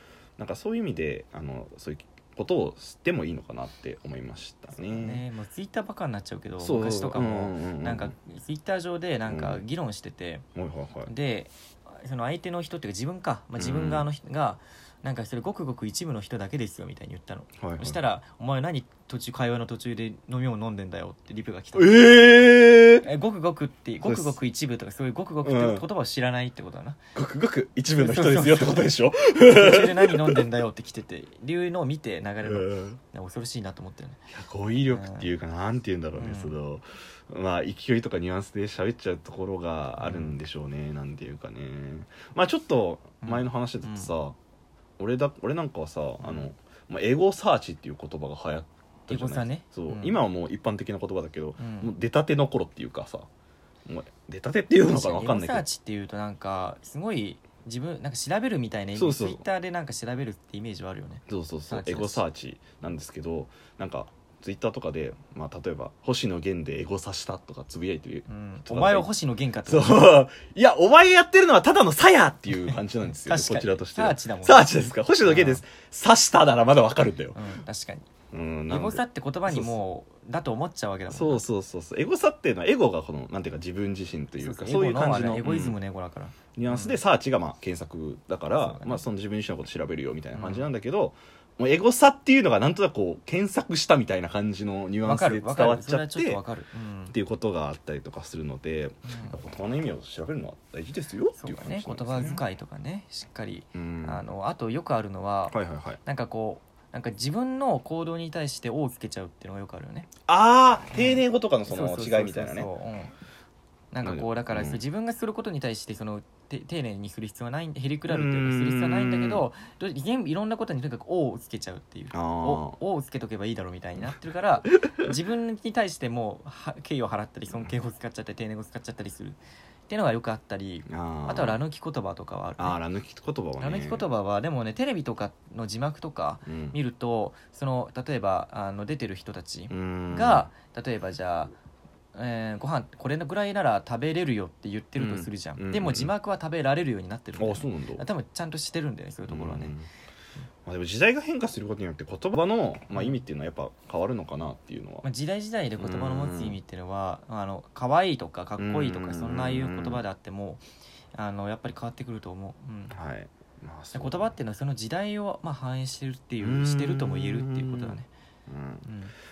なんかそういう意味であのそういうことを知ってもいいのかなって思いましたそうだね。ねもうツイッターばっかになっちゃうけどそう昔とかも、うううなんかツイッター上でなんかうん議論してて、はいはいはいでその相手の人っていうか自分か、まあ、自分側の人が、なんかそれごくごく一部の人だけですよみたいに言ったの、はいはいそしたら「お前何途中会話の途中で飲み物飲んでんだよ」ってリプが来たええー、えごくごくってごくごく一部とかそういうごくごくってう言ん葉を知らないってことだ な、ごくごく一部の人ですよってことでしょ途中で何飲んでんだよって来てていうのを見て流れの、うん恐ろしいなと思ったよねいや語彙力っていうかなんて言うんだろうね、うんそのまあ勢いとかニュアンスで喋っちゃうところがあるんでしょうね、なんていうかねまあちょっと前の話だとさ、俺だ俺なんかはさあの、まあ、エゴサーチっていう言葉が流行っったじエゃないですかゴサねそううん今はもう一般的な言葉だけど、うんもう出たての頃っていうかさもう出たてっていうのかな分かんないエゴサーけチっていうとなんかすごい自分なんか調べるみたいなイメそーうジツそうイッターでなんか調べるってイメージはあるよねどそうそうそうサーチエですゴサーチなんですけどなんかツイッターとかで、まあ、例えば「星野源でエゴサした」とかつぶやいてるうんとおか前は星野源かってそことう。いや、お前やってるのはただのさやっていう感じなんですよ、ね、確かこにちらとしてサは。ーチだもんねサーチですか。星野源です。刺したならまだわかるんだよ。うん確かにうん、なエのゴでサって言葉にもうだと思っちゃうわけだもんなそうそうそうそう。エゴサっていうのは、エゴがこの、なんていうか自分自身というか、そういう感じの。エゴイズムうんのエゴだからニュアンスでサーチがまあ検索だから、そうだねまあその自分自身のこと調べるよみたいな感じなんだけど、もうエゴサっていうのがなんとなくこう検索したみたいな感じのニュアわンスかでるわ伝かわっるそちれゃはっちょっとてわかるうんっていうことがあったりとかするので、うん言葉の意味を調べるのは大事ですよってそいううか感じなんねですね言葉遣いとかねしっかりうんあのあとよくあるのははいはいはいなんかこうなんか自分の行動に対して「お」をつけちゃうっていうのがよくあるよねああ丁寧語とかのそそのうそうそうそう違いみたいなねそううんなんかうこんうだからうん自分がすることに対してそのて丁寧にする必要はないんへりくらるといううかすんる必要はないんだけどど全部いろんなことにとにかく「お」をつけちゃうっていう「あお」ーおをつけとけばいいだろうみたいになってるから 自分に対してもうは敬意を払ったり尊敬語使っちゃったり丁寧語使っちゃったりするっていうのがよくあったりああとはラヌ抜き言葉とかはあるねあーラヌキ言葉はねラ抜き言葉はでもねテレビとかの字幕とかうん見るとその例えばあの出てる人たちうんが、例えばじゃあ、えーご飯これのぐらいなら食べれるよって言ってるとするじゃん、うんでうもん字幕は食べられるようになってるんだよあそうなんだ多分ちゃんとしてるんだよねそういうところはね、うんまあ、でも時代が変化することによって言葉の、まあ、意味っていうのはやっぱ変わるのかなっていうのはまあ、時代時代で言葉の持つ意味っていうのは、あの可愛いとかかっこいいとうんかそんなああいう言葉であっても、あのやっぱり変わってくると思う、うん、はい、まあ、そう言葉っていうのはその時代を、まあ、反映してるっていううんしてるとも言えるっていうことだね、うんうん